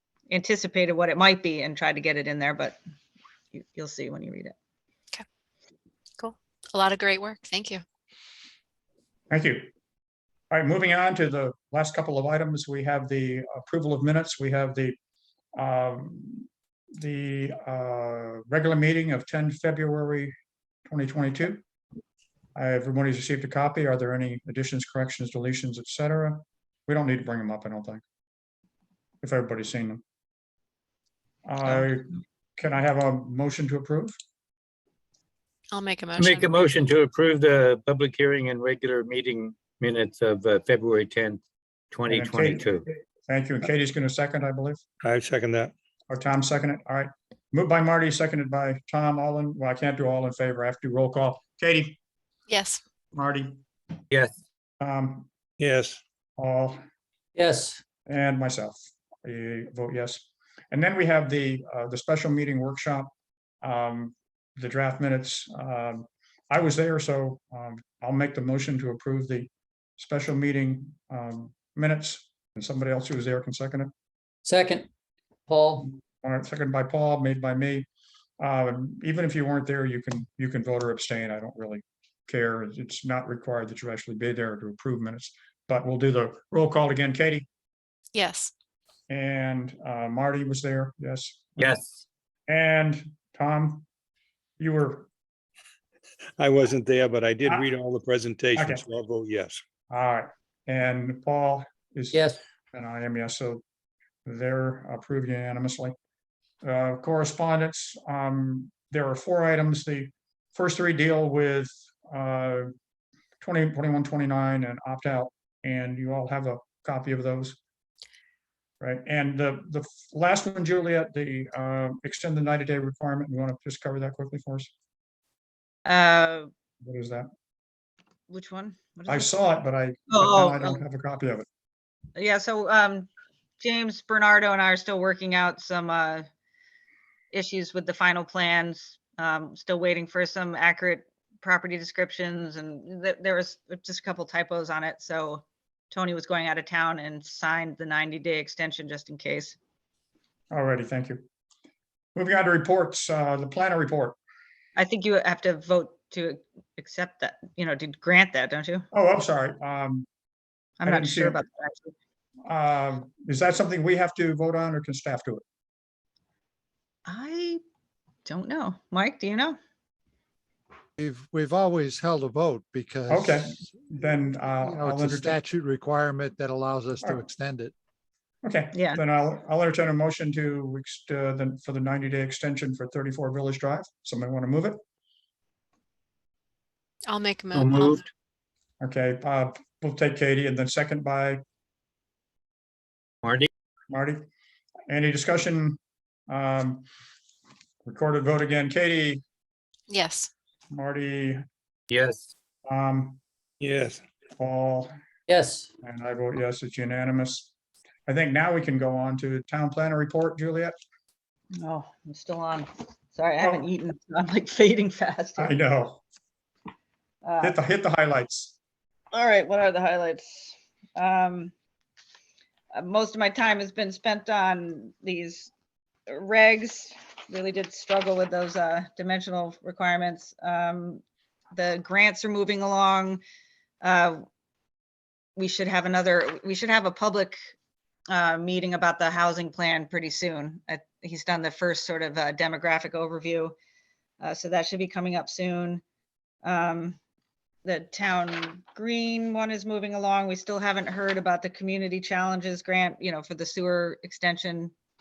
anticipated what it might be and tried to get it in there, but you, you'll see when you read it. A lot of great work. Thank you. Thank you. All right, moving on to the last couple of items, we have the approval of minutes. We have the um, the uh, regular meeting of 10 February 2022. Uh, Everybody's received a copy. Are there any additions, corrections, deletions, et cetera? We don't need to bring them up, I don't think. If everybody's seen them. Uh, Um, Can I have a motion to approve? I'll make a Make a motion. motion to approve the public hearing and regular meeting minutes of uh, February tenth, twenty And Kate- twenty-two. Thank you. And Katie's going to second, I believe. I second that. Or Tom second it. All right. Moved by Marty, seconded by Tom. All in, well, I can't do all in favor. I have to do roll call. Katie, Yes, Marty, Yes, Tom, Yes, all, Yes, and myself. I vote yes. And then we have the, uh, the special meeting workshop. Um, the draft minutes. Um, I was there, so, um, I'll make the motion to approve the special meeting, um, minutes. And somebody else who was there can second it. second, Paul, All right, second by Paul, made by me. Um, Even if you weren't there, you can, you can vote or abstain. I don't really care. It's not required that you actually be there to approve minutes. But we'll do the roll call again. Katie yes, and uh, Marty was there, yes. yes, And Tom, you were, I wasn't there, but I did Ah. read all the Okay. presentations, so I'll vote yes. all right. And Paul is. yes, And I am, yes, so they're approved unanimously. Uh, Correspondence, um, there are four items. The first three deal with uh, 20, 21, 29 and opt-out, and you all have a copy of those. Right, and the, the f- last one, Juliet, the uh, extend the 90-day requirement, you want to just cover that quickly for us? Uh, What is that? which one? What is I it? saw it, but I, but Oh, then I oh, don't have a copy of it. Yeah, so, um, James Bernardo and I are still working out some, uh, issues with the final plans, um, still waiting for some accurate property descriptions and th- there was just a couple typos on it, so Tony was going out of town and signed the ninety day extension just in case. All righty, thank you. Moving on to reports, uh, the planner report. I think you have to vote to accept that, you know, to grant that, don't you? Oh, I'm sorry. Um, I I'm not didn't see sure it. about that. actually. uh, is that something we have to vote on or can staff do it? I don't know. Mike, do you know? We've, we've always held a vote because. Then, uh, You know, I'll it's a entertain, statute requirement that allows us to Alright. extend it. okay. Yeah. Then I'll, I'll entertain a motion to, ex- uh, then for the ninety day extension for thirty-four Village Drive. Somebody want to move it? I'll make a so motion. moved, Okay, uh, we'll take Katie and then second by Marty, Marty. Any discussion? Um, recorded vote again. Katie, Yes, Marty, yes, um, Yes, Paul, yes, and I vote yes, it's unanimous. I think now we can go on to town planner report, Juliet. No, I'm still on. Sorry, I Oh. haven't eaten. so I'm like fading fast. I here. know. Uh, Hit the, hit the highlights. All right, what are the highlights? Um, uh, most of my time has been spent on these regs. Really did struggle with those, uh, dimensional requirements. Um, the grants are moving along. Uh, we should have another, we should have a public, uh, meeting about the housing plan pretty soon. Uh, he's done the first sort of uh, demographic overview. Uh, so that should be coming up soon. Um, the town green one is moving along. We still haven't heard about the community challenges grant, you know, for the sewer extension